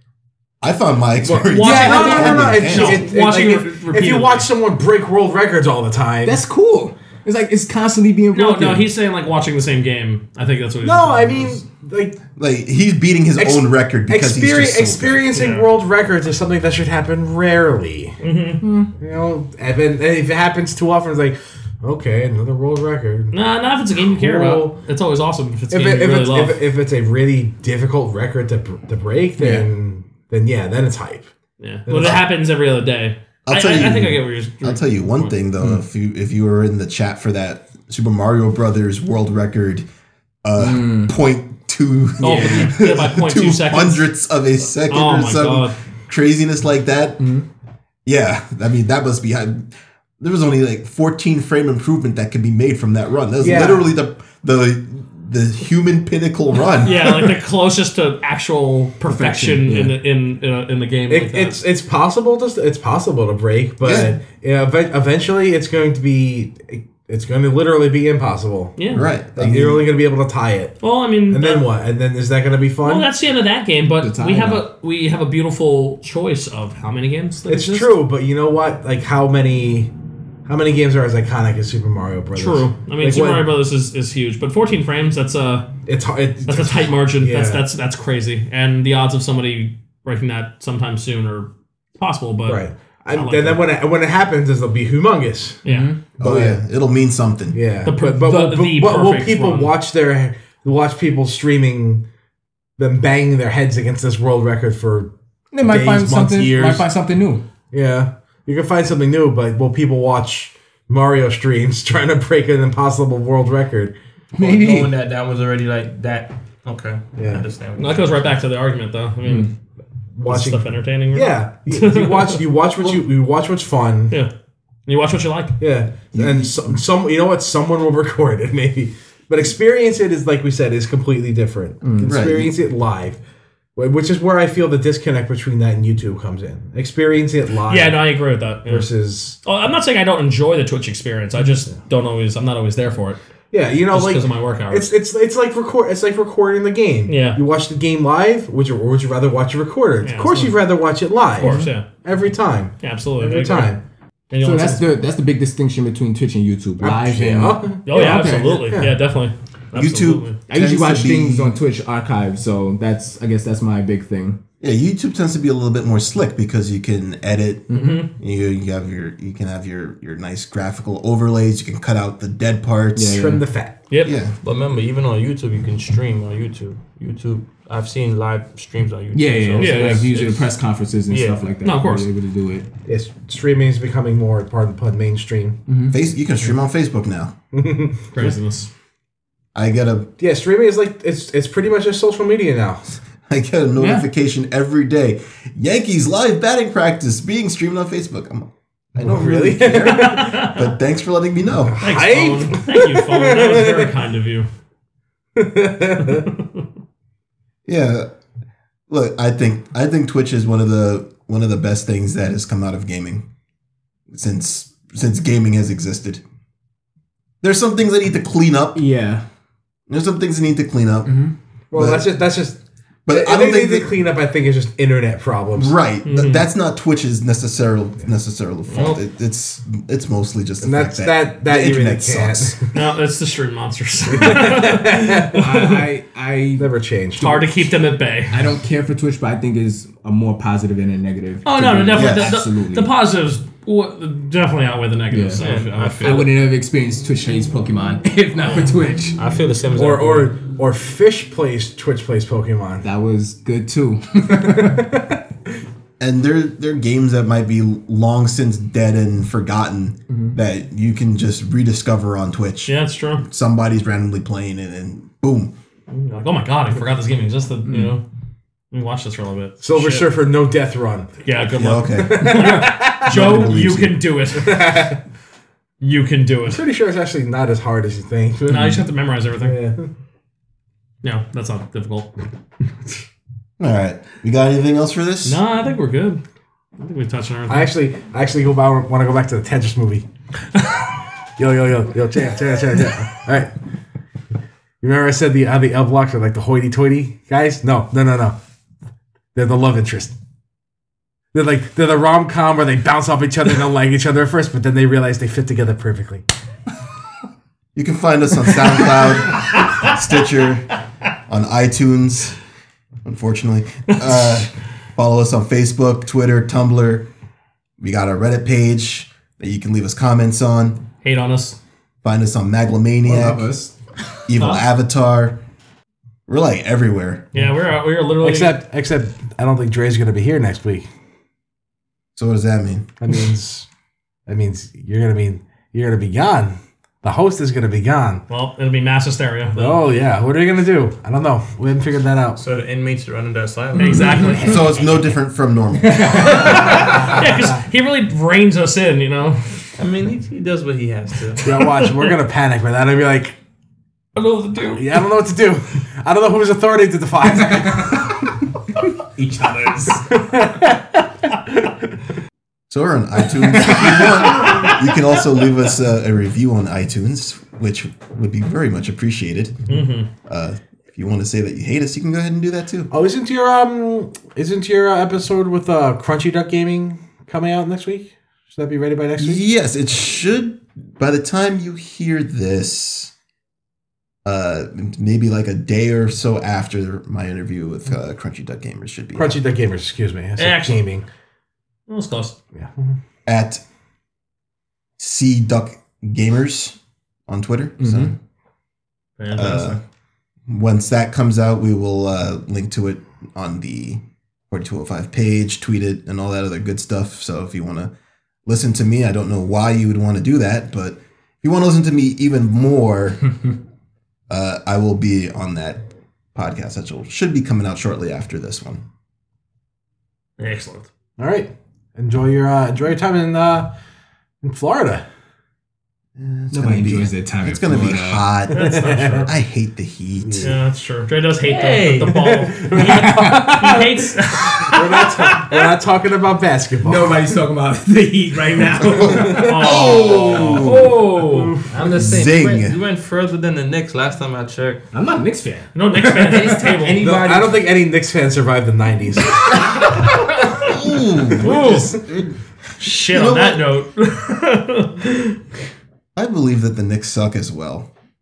I found my experience. why- Yeah, no, Yeah, no, no, no. It, No, it, it, watching like, it if, repeatedly. if you watch someone break world records all the time, That's cool. It's like it's constantly being No, broken. no, he's saying like watching the same game. I think that's what he's no. I mean, like Like he's beating his Ex- own record because experi- he's just so experiencing Yeah. Mm-hmm. world records is something that should happen rarely. You know, and then- and if it happens too often, it's like, okay, another world record. Nah, not if it's a game you care Cool. about. It's always awesome if it's a If, game it, you if, really it's, love. if, if it's a really difficult record to, br- to break, then then yeah, then it's hype. yeah. Well, it happens every other day. I'll I- tell I, I you- think I get where you're. I'll tell you one thing though, if you if you were in the chat for that Super Mario Brothers world record, uh, point two, Oh, but yeah, by point two two seconds. hundredths of a second Oh or my some God. craziness like that. Mm-hmm. Yeah, I mean that must be. I, there was only like fourteen frame improvement that could be made from that run. That was Yeah. literally the the the human pinnacle run. Yeah, like the closest to actual perfection Perfection, in the in uh, in, a, in the game. like It, that. it's it's possible to it's possible to break, but Yeah. you know, ev- eventually it's going to be it's going to literally be impossible. yeah, right. I Like, mean, you're only going to be able to tie it, Well, I mean, and that- then what? And then is that going to be fun? well, that's the end of that game. But The we have timeout. a we have a beautiful choice of how many games. That it's exist. true, but you know what? Like how many how many games are as iconic as Super Mario Brothers? True. I mean, Like, Super when- Mario Brothers is, is huge, but 14 frames. That's a It's hard. It, that's a tight margin. That's Yeah. that's that's crazy. And the odds of somebody breaking that sometime soon are possible. But right. I, like and that. then when it, when it happens, it'll be humongous. yeah. oh yeah, it'll mean something. Yeah, The per- but, but, the- will- but the what will perfect people one. watch their watch people streaming them banging their heads against this world record for? they might days, find months, something. years. Might find something new. Yeah, you can find something new, but will people watch Mario streams trying to break an impossible world record? Maybe. Knowing that that was already like that. Okay. Yeah. I understand. That goes right back to the argument, though. I mean, is Mm-hmm. Watching, stuff entertaining. or not? yeah, you, you watch you watch what you you watch what's fun. yeah. You watch what you like. Yeah, and some, some you know what? Someone will record it maybe, but experience it is like we said is completely different. experience it live, wh- which is where I feel the disconnect between that and YouTube comes in. Experience it live Yeah, no, I agree with that. Yeah. versus Oh, I'm not saying I don't enjoy the Twitch experience. I just don't always. I'm not always there for it yeah, you know like because of my work hours. it's it's it's like record it's like recording the game. Yeah. you watch the game live, which or would you rather watch it recorded? Yeah, of course, it's you'd rather watch it live. Of course, yeah. every time, Yeah, absolutely. I Mm-hmm. every agree. time. And you So don't that's see- the that's the big distinction between Twitch and YouTube. Live and Yeah. Oh yeah, okay. absolutely. Yeah, definitely. Absolutely. YouTube. I usually tends to watch be- things on Twitch archive, so that's I guess that's my big thing. Yeah, YouTube tends to be a little bit more slick because you can edit. Mm-hmm. You, you have your you can have your your nice graphical overlays. You can cut out the dead parts. Trim the fat. Yep. Yeah. But remember, even on YouTube, you can stream on YouTube. YouTube, I've seen live streams on YouTube. Yeah, yeah, so yeah. So it's- like usually the press conferences and yeah. stuff like that. No, of course. they're able to do it. Yes, streaming is becoming more part of the pod mainstream. Mm-hmm. Face you can stream on Facebook now. Craziness. I get a Yeah, streaming is like it's it's pretty much just social media now. I get a notification every day. Yankees live batting practice being streamed on Facebook. I'm, I don't really care, but thanks for letting me know. Thanks, Hype. phone. Thank you, phone. That was very kind of you. Yeah. Look, I think I think Twitch is one of the one of the best things that has come out of gaming since since gaming has existed. There's some things I need to clean up. Yeah, There's some things I need to clean up. Well, But- that's just that's just But I, I don't think Mm-hmm. they that- clean up. I think it's just internet problems. Right. Th- Mm-hmm. that's not Twitch's necessarily necessarily fault. It, it's it's mostly just the And fact that's that. That the internet internet can't. sucks. No, that's the stream monsters. I, I, I Never changed. Hard to keep them at bay. I don't care for Twitch, but I think is a more positive and a negative. Oh to no, no, be- definitely. Yes, the, absolutely. The, the positives wa- definitely outweigh the negatives. Yeah. I- I, I feel. would have experienced Twitch hates Pokemon if not for Twitch. I feel the same as Or that. or or fish plays Twitch plays Pokemon. That was good too. And there there are games that might be long since dead and forgotten Mm-hmm. that you can just rediscover on Twitch. Yeah, it's true. Somebody's randomly playing it and boom. You're like, oh my god, I forgot this game existed. You know, let me watch this for a little bit. Silver Shit. Surfer no death run. Yeah, good Yeah, luck, okay. Joe. believes You you. can do it. you can do it. Pretty sure it's actually not as hard as you think. Now you just have to memorize everything. Yeah. No, that's not difficult. All right. We got anything else for this? No, I think we're good. I think we touched on everything. I actually I actually go back want to go back to the Tetris movie. yo yo yo yo champ champ champ champ. All right. You remember I said the how the L blocks are like the hoity-toity guys? No no no no. They're the love interest. They're like they're the rom com where they bounce off each other and don't like each other at first, but then they realize they fit together perfectly. You can find us on SoundCloud, Stitcher, on iTunes, unfortunately. Uh, follow us on Facebook, Twitter, Tumblr. We got our Reddit page that you can leave us comments on. Hate on us. Find us on Maglemaniac, Evil Avatar. We're like everywhere. Yeah, we're we're literally Except except I don't think Dre's gonna be here next week. So what does that mean? That means that means you're gonna be you're gonna be gone. The host is gonna be gone. well, it'll be mass hysteria. Oh yeah, what are you gonna do? I don't know. We haven't figured that out. So the inmates are under asylum. Exactly. So it's no different from normal. yeah, because he really reins us in. You know. I mean, he, he does what he has to. Yeah, watch. We're gonna panic by that. I'd be like, I know the dude. yeah, I don't know what to do. I don't know whose authority to defy. Each other's. So we're on iTunes. If you, want, you can also leave us a, a review on iTunes, which would be very much appreciated. Mm-hmm. Uh, if you want to say that you hate us, you can go ahead and do that too. oh, isn't your um, isn't your uh, episode with uh, Crunchy Duck Gaming coming out next week? Should that be ready by next week? Yes, it should. By the time you hear this, uh, maybe like a day or so after my interview with uh, Crunchy Duck Gamers should be Crunchy Duck Gamers, excuse me. I said Excellent. gaming. That was close. Yeah. at C Duck Gamers on Twitter. So Fantastic. Uh, once that comes out, we will uh, link to it on the 4205 page, tweet it, and all that other good stuff. So if you want to listen to me, I don't know why you would want to do that, but if you want to listen to me even more, uh, I will be on that podcast that will- should be coming out shortly after this one. Excellent. All right. Enjoy your uh, enjoy your time in uh, in Florida. Eh, It's Nobody gonna be- enjoys their time. It's going to be hot. That's not true. I hate the heat. Yeah, that's true. Dre does hate Hey. the, the ball. He hates. We're not, ta- we're not talking about basketball. Nobody's talking about the heat right now. Oh. oh. I'm just saying. Zing. You went, you went further than the Knicks last time I checked. I'm not a Knicks fan. No, Nick's fan at his table. Anybody? No, I don't think any Knicks fan survived the '90s. Ooh. Shit, You know on that note. I believe that the Knicks suck as well.